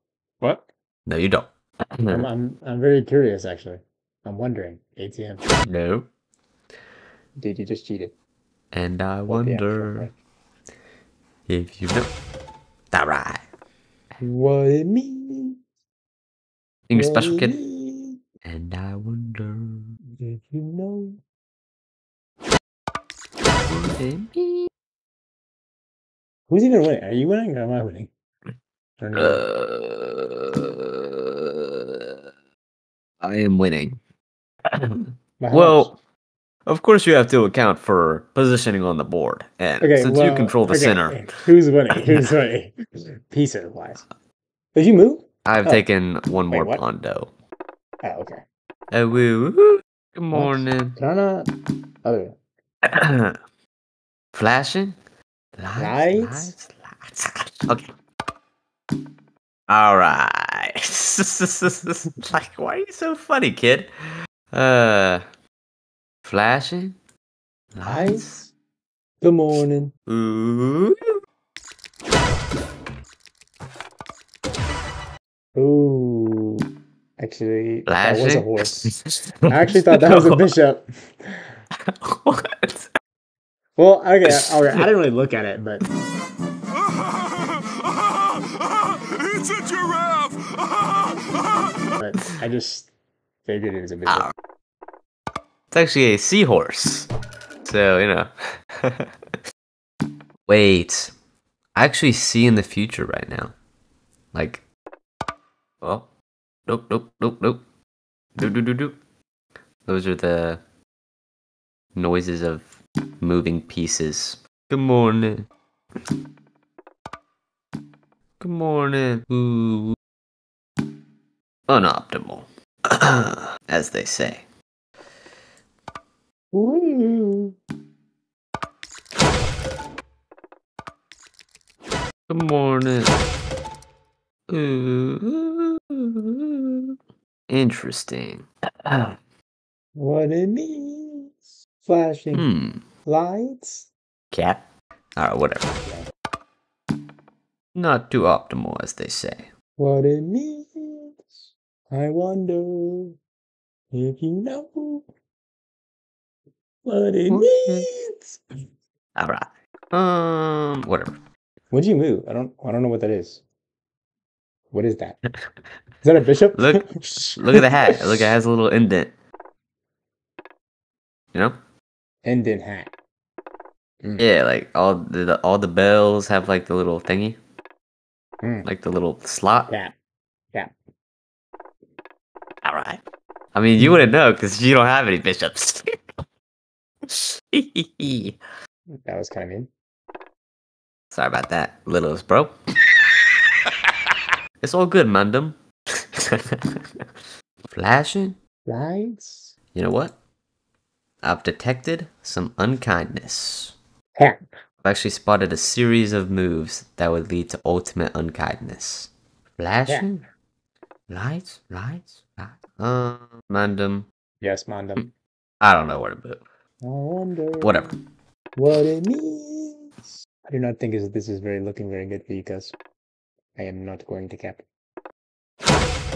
What? No, you don't. I'm, I'm I'm very curious actually. I'm wondering. ATM. no. Dude, you just cheated. And I What wonder if you know. Alright. What it means. You're special kid. And I wonder If you know. what it means. Who's even winning? Are you winning or am I winning? Uh, I am winning. Well, of course you have to account for positioning on the board, and okay, since you control the okay, center, Who's winning? Who's winning? Pieces wise. Did you move? I've Oh. taken one more what? pondo. Oh, okay. Uh, woo, woo. Good morning. Can I not? Oh, Flashing? Lights? lights, lights. Okay. Alright. like, why are you so funny, kid? Uh, flashing? Lights? good morning. Ooh. Ooh. Actually, that was a horse. I actually thought that was a No. bishop. what? Well, okay, okay. I didn't really look at it, but it's a giraffe. but I just figured it was a bishop. Ah. It's actually a seahorse. So, you know. Wait. I actually see in the future right now. Like, well, nope, nope, nope, nope. Doop, doop, doop, doop. Those are the noises of moving pieces. Good morning. Good morning. Ooh. Unoptimal, as they say. Ooh. Good morning. Ooh. Interesting. What it means. Flashing Hmm. lights. Cat? Alright, whatever. Not too optimal, as they say. What it means. I wonder if you know what it What means. Alright. Um, whatever. What'd you move? I don't. I don't know what that is. What is that? Is that a bishop? Look- Look at the hat. Look, it has a little indent. You know? Ending hat. Yeah, like all the, the all the bells have like the little thingy, Mm. like the little slot. Yeah. Yeah. All right. I mean, you wouldn't know because you don't have any bishops. That was kind of mean. Sorry about that, littlest bro. it's all good, Mandem. Flashing. Lights. You know what? I've detected some unkindness. Hat. I've actually spotted a series of moves that would lead to ultimate unkindness. Flashing? Lights? Lights? Lights? Uh, Mandem. Yes, Mandam. I don't know where to move. I wonder Whatever. what it means. I do not think is this is very looking very good for you guys. I am not going to cap.